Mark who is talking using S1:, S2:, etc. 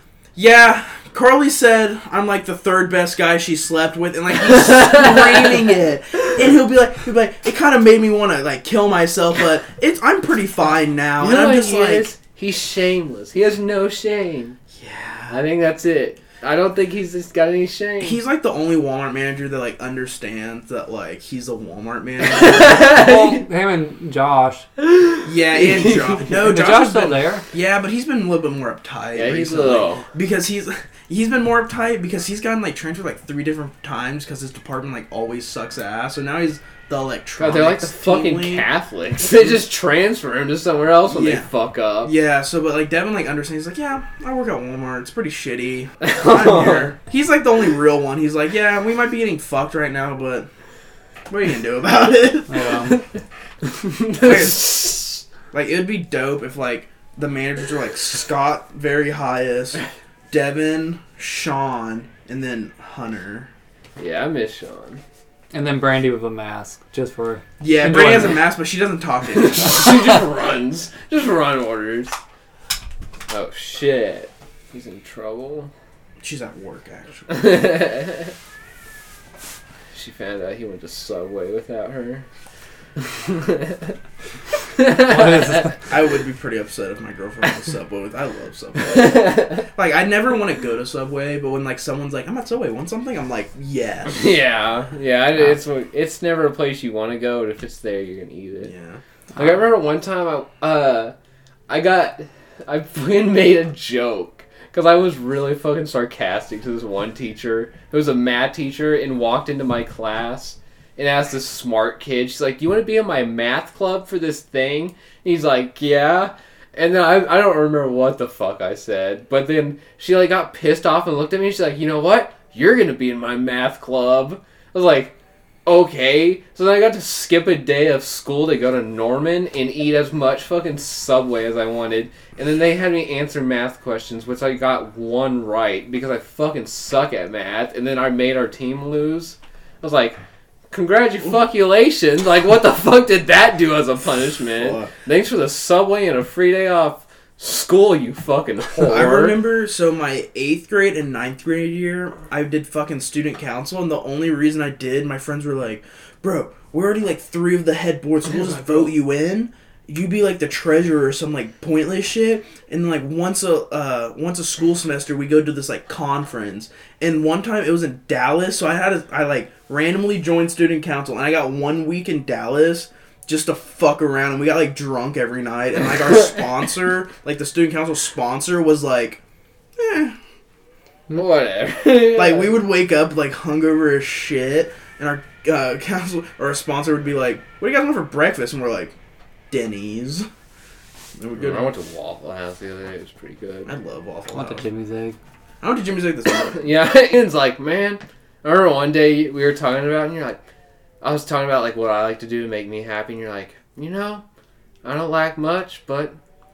S1: Yeah, Carly said I'm like the third best guy she slept with, and like he's screaming it, and he'll be like, he'll be like, it kind of made me want to like kill myself, but it's I'm pretty fine now,
S2: You
S1: and
S2: know
S1: I'm
S2: what
S1: just
S2: he
S1: like,
S2: is? he's shameless. He has no shame.
S1: yeah.
S2: I think that's it. I don't think he's just got any shame.
S1: He's like the only Walmart manager that like understands that like he's a Walmart manager.
S3: Well, him and Josh.
S1: yeah, and Josh. No,
S3: Is
S1: Josh.
S3: Josh,
S1: has
S3: still
S1: been,
S3: there?
S1: yeah, but he's been a little bit more uptight.
S2: yeah, he's
S1: recently.
S2: little.
S1: because he's he's been more uptight because he's gotten like transferred like three different times because his department like always sucks ass. So now he's the
S2: God,
S1: electronics.
S2: they're like the
S1: team
S2: fucking
S1: lead.
S2: Catholics. They just transfer him to somewhere else when they
S1: Yeah.
S2: fuck up.
S1: Yeah, so but like Devin like understands like yeah, I work at Walmart. It's pretty shitty. I'm here. He's like the only real one. He's like yeah, we might be getting fucked right now, but what are you gonna do about it? Like it'd be dope if like the managers were like Scott very highest, Devin, Sean, and then Hunter.
S2: yeah, I miss Sean.
S3: And then Brandy with a mask, just for.
S1: Yeah,
S3: And
S1: Brady has a
S3: Jordan.
S1: mask, but she doesn't talk to him.
S2: she just runs. Just run orders. Oh shit. He's in trouble.
S1: She's at work actually.
S2: she found out he went to Subway without her.
S3: What is-
S1: I would be pretty upset if my girlfriend was Subway. With I love Subway. like I never want to go to Subway, but when like someone's like, "I'm at Subway, want something?" I'm like, "Yeah,
S2: yeah, yeah. I- It's it's never a place you want to go, but if it's there, you're gonna eat it.
S1: yeah."
S2: Like I remember one time I uh I got I fucking made a joke because I was really fucking sarcastic to this one teacher who was a math teacher and walked into my class and asked this smart kid, she's like, "You want to be in my math club for this thing?" And he's like, "Yeah." And then I, I don't remember what the fuck I said, but then she like got pissed off and looked at me. She's like, "You know what? You're gonna be in my math club." I was like, okay. So then I got to skip a day of school to go to Norman and eat as much fucking Subway as I wanted. And then they had me answer math questions, which I got one right because I fucking suck at math. And then I made our team lose. I was like, congratulations. Like, what the fuck did that do as a punishment?
S1: Fuck.
S2: Thanks for the Subway and a free day off school, you fucking whore.
S1: I remember so my eighth grade and ninth grade year, I did fucking student council, and the only reason I did, my friends were like, "Bro, we're already like three of the head boards, so we'll just vote you in. You be like the treasurer or some like pointless shit." And like once a uh, once a school semester, we go to this like conference, and one time it was in Dallas, so I had a, I like randomly joined student council, and I got one week in Dallas just to fuck around and we got like drunk every night and like our sponsor like the student council sponsor was like
S2: Whatever.
S1: like we would wake up like hungover as shit and our uh, council or our sponsor would be like what do you guys want for breakfast and we're like denny's and we go
S2: I went to Waffle House the other day. It was pretty good.
S1: i love waffle
S3: I want the
S1: house
S3: Jimmy's egg.
S1: i went to jimmy's like this morning
S2: Yeah, Ian's like, man, I remember one day we were talking about, and you're like, I was talking about like what I like to do to make me happy, and you're like, you know, I don't like much, but